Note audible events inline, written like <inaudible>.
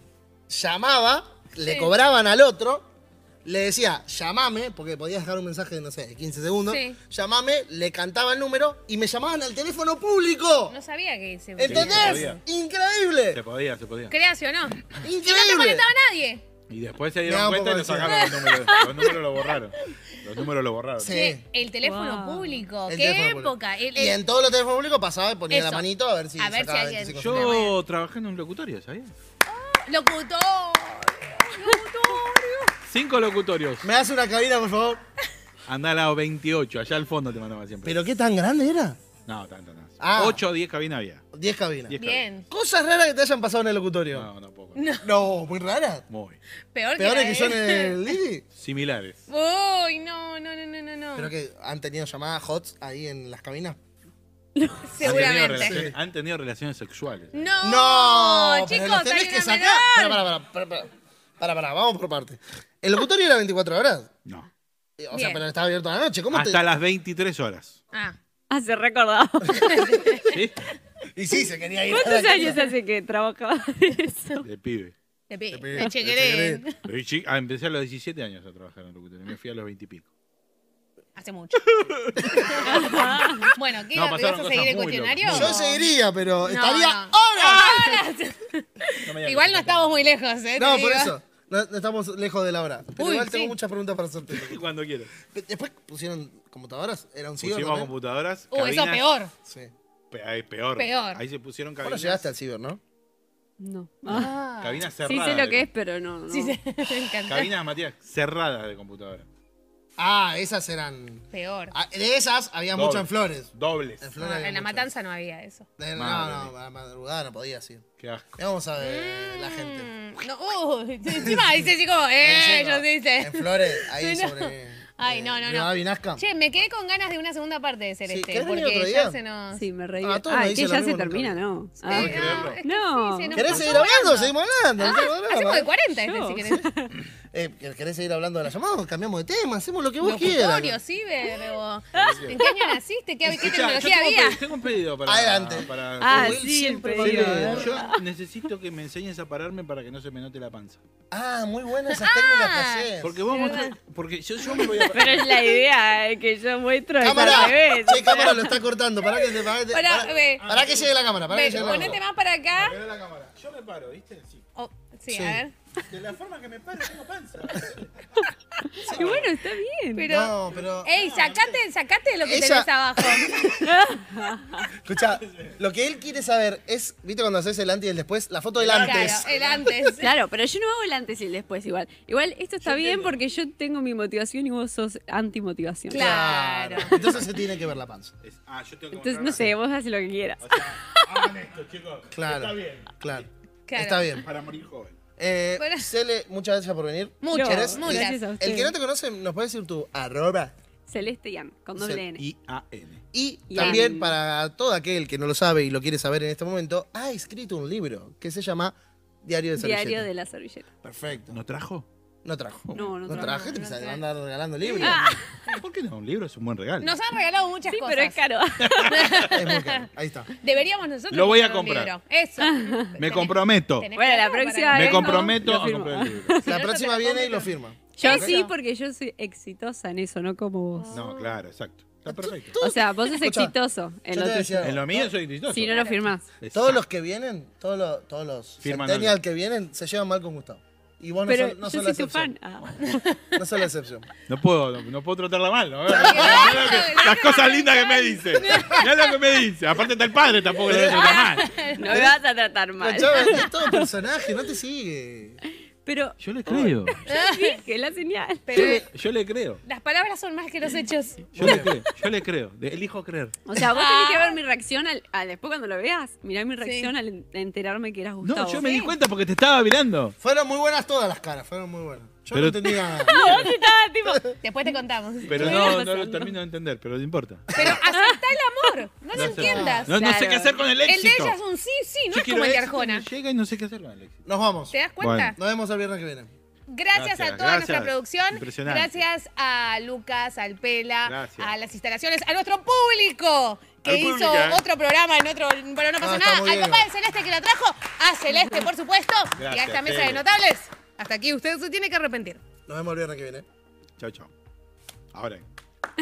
llamaba, le Sí. cobraban al otro, le decía, llamame, porque podía dejar un mensaje de, no sé, de 15 segundos, Sí. llamame, le cantaba el número y me llamaban al teléfono público. No sabía que se ¿Entendés? sabía. Se Increíble. podía, se podía. Creas o no. Y no te Increíble. molestaba a nadie. Y después se Me da dieron un cuenta y poco nos de sacaron los números. Los números lo borraron. Los números lo borraron. Sí. Che, Eh, el teléfono Wow. público. El ¿Qué teléfono público. época? El- Y el- en todos los teléfonos públicos pasaba y ponía la Eso. manito a ver si A ver si sacaba este alguien- 25 centavos. Yo trabajé en un locutorio, ¿sabías? Locutor. Locutor. Cinco locutorios. ¿Me das una cabina, por favor? Andá al lado 28, allá al fondo te mandaba siempre. ¿Pero qué tan grande era? No, tanto, no. Ah. 8 o 10 cabinas había. 10 cabinas. Diez Bien. Cosas raras que te hayan pasado en el locutorio. cabinas. No, no poco. No, muy raras. Muy. Peor, Peores la que de- son en <laughs> el Lili. Similares. Uy, no, no, no, no, no, no. Pero que han tenido llamadas hot ahí en las cabinas. Han tenido, Seguramente. relaciones, han tenido relaciones sexuales. No, pero chicos, las hay tenés una que sacar. Pará, menor. pará, pará, pará, pará, pará, vamos por parte. El locutorio era 24 horas. No. Eh, O sea, Bien. pero estaba abierto a la noche. ¿Cómo Hasta las 23 horas. Ah, Ah, se <laughs> recordaba. ¿Sí? te.? Y sí, se quería ir. a la ¿Cuántos casa. años hace que trabajaba eso? De pibe. te pido. pido, Te te chequeré. Pero yo- ah, empecé a los 17 años a trabajar en el locutorio. Me fui a los 20 y pico. Hace mucho. bueno, ¿qué? No, ¿Vas pasaron a seguiría el cosas muy locas, cuestionario? muy Yo seguiría, pero No, estaría no. horas. <laughs> No me digas Igual que no te- estamos muy lejos, ¿eh? te No, por digo. eso. No, no estamos lejos de la hora. Pero Uy, igual tengo sí. muchas preguntas para hacerte. locutor. Cuando quieras. Después pusieron computadoras. Era un ciber. Pusimos también? computadoras. Uh, eso cabinas- peor. <laughs> Sí. Pe- ay, peor. Peor. Ahí se pusieron Vos no cabinas. llegaste al ciber, ¿no? No. Ah, Cabinas Sí cerradas. sé lo de- que es, pero no. no. Sí, se, me encantó. Cabinas, Matías, cerradas de computadora. Ah, esas eran. Peor. Ah, De esas había Doble. mucho en Flores. Dobles. En No, Flores. había Ah, en la mucho. matanza no había eso. De- No, Madre. no, a la madrugada no podía ir. Qué asco. ¿Qué vamos a ver eh, la gente? Mm, No, uh, <laughs> encima dice así como, eh, Encima, yo sí En sé. Flores, <laughs> ahí No. sobre. Ay, eh, no, no, Rivadavia no. y Nazca. Che, me quedé con ganas de una segunda parte de Celeste, ¿querés venir porque otro ya día? se nos... Sí, me reí. Ah, todos me Ah, que dicen lo ya se mismo, nunca termina, lo- ¿no? Sí, Ah. ¿Podés creerlo? es que No. sí, se nos ¿Querés pasó seguir hablando? volando. Seguimos hablando. no tengo Ah, problema, hacemos ¿eh? de 40 este, Yo. si querés. Eh, ¿Querés seguir hablando de la llamada? Cambiamos de tema, hacemos lo que <laughs> vos quieras. Locutorio, ciber, o... ¿En qué año naciste? ¿Qué, qué Escuchá, yo tecnología tengo, un había? pedido- tengo un pedido para. Adelante. para- Ah, Will sí, el siempre Sí, pedido. periodo. yo necesito que me enseñes a pararme para que no se me note la panza. Ah, muy buenas esas técnicas que hacés. Porque vos mostrás- Porque yo, yo me voy a. Pero es la idea eh, que yo muestro es Cámara, al revés. Ah, che, cámara lo está cortando. Pará que, te, pará, que te- Pará, pará- ve. pará que llegue la cámara. Pará que Ven, llegue la ponete cámara. más para acá. Mirá la cámara. Yo me paro, ¿viste? Sí. Oh, sí, Sí. a ver. De la forma que me paro, tengo panza. Y bueno, está bien. Pero, No, pero. ey, sacate, sacate lo que Ella- tenés abajo. Escucha, lo que él quiere saber es, ¿viste cuando haces el antes y el después? La foto del antes. Claro, el antes. Claro, pero yo no hago el antes y el después igual. Igual esto está bien porque yo tengo mi motivación y vos sos antimotivación. Claro. Entonces se tiene que ver la panza. ah, yo tengo que mostrar Entonces, no la- sé, vos haces lo que quieras. O sea, hagan esto, chicos. Claro. Está bien. Claro. Claro. Está bien. Para morir joven. Eh, Bueno. Cele, muchas gracias por venir. Muchas, ¿Querés? muchas. Gracias a ustedes. El que no te conoce, nos puede decir tu arroba. Celeste Ian, con doble Cel- N. I-A-N. Y Y también el- para todo aquel que no lo sabe y lo quiere saber en este momento, ha escrito un libro que se llama Diario de Servilleta. Diario de la servilleta. Perfecto. ¿No trajo? No trajo. No, no ¿No trajo. Ah. traje? ¿Te No pensás que traje. van a andar regalando libros? ¿Por qué no? Un libro es un buen regalo. Nos han regalado muchas Sí, cosas. pero <laughs> es caro. <laughs> Es muy caro. Ahí está. Deberíamos nosotros. Lo voy a comprar un libro. comprar. Eso. <laughs> Me Tenés- comprometo. tenés Bueno, que la hacerlo próxima para- Me vez no. comprometo Lo a firmo. comprar el libro. Si no, La yo te próxima la viene y compro. lo firma. Yo ¿Ok? sí, porque yo soy exitosa en eso, no como vos. No, claro, exacto. Está perfecto. Tú- O sea, vos sos Escuchá, exitoso en yo lo te tuyo. decía- En lo mío soy exitoso. Si no lo firmás. Exacto. Todos los que vienen, todos los, todos los Firman centennial algo. que vienen, se llevan mal con Gustavo. Y vos no, Pero sos, no yo sos la soy tu excepción. fan. <laughs> Ah. No sos la <laughs> excepción. No puedo, no, no puedo tratarla mal. ¿no? Las cosas lindas que me dice. Mirá lo que me dice. Aparte está el padre, tampoco lo voy a tratar mal. No me vas a tratar mal. Chávez, es todo personaje, no te sigue. Pero Yo le creo. <laughs> dije la señal. Pero Yo le creo. las palabras son más que los hechos. Yo le creo. Yo le creo. De- Elijo creer. O sea, vos tenés que ver mi reacción al, al- después cuando lo veas. Mirá mi reacción al en- enterarme que eras Gustavo. No, yo me di cuenta porque te estaba mirando. Fueron muy buenas todas las caras, fueron muy buenas. Yo Pero- no <laughs> entendía nada. No, sí estaba tipo. Después te contamos. Pero no, no lo termino de entender, pero no importa. Pero aceptá el amor. No lo No sé. entiendas. No, no sé Claro. qué hacer con el El de éxito. ella es un sí, sí, no Yo es quiero como el de éxito y Arjona. Llega y no sé qué hacer con el éxito. Nos vamos. ¿Te das cuenta? Nos vemos el viernes que viene. Gracias, Gracias, a toda nuestra gracias. producción. Impresionante. Gracias a Lucas, al Pela, Gracias. a las instalaciones, a nuestro público que Al hizo público, ¿eh? otro programa en otro. Bueno, no pasa Ah, está nada. muy Al bien. papá de Celeste que la trajo, a Celeste, por supuesto, y a Gracias, esta mesa Fede. de notables. Hasta aquí usted se tiene que arrepentir. Nos vemos el viernes que viene. Chao, chao. Ahora.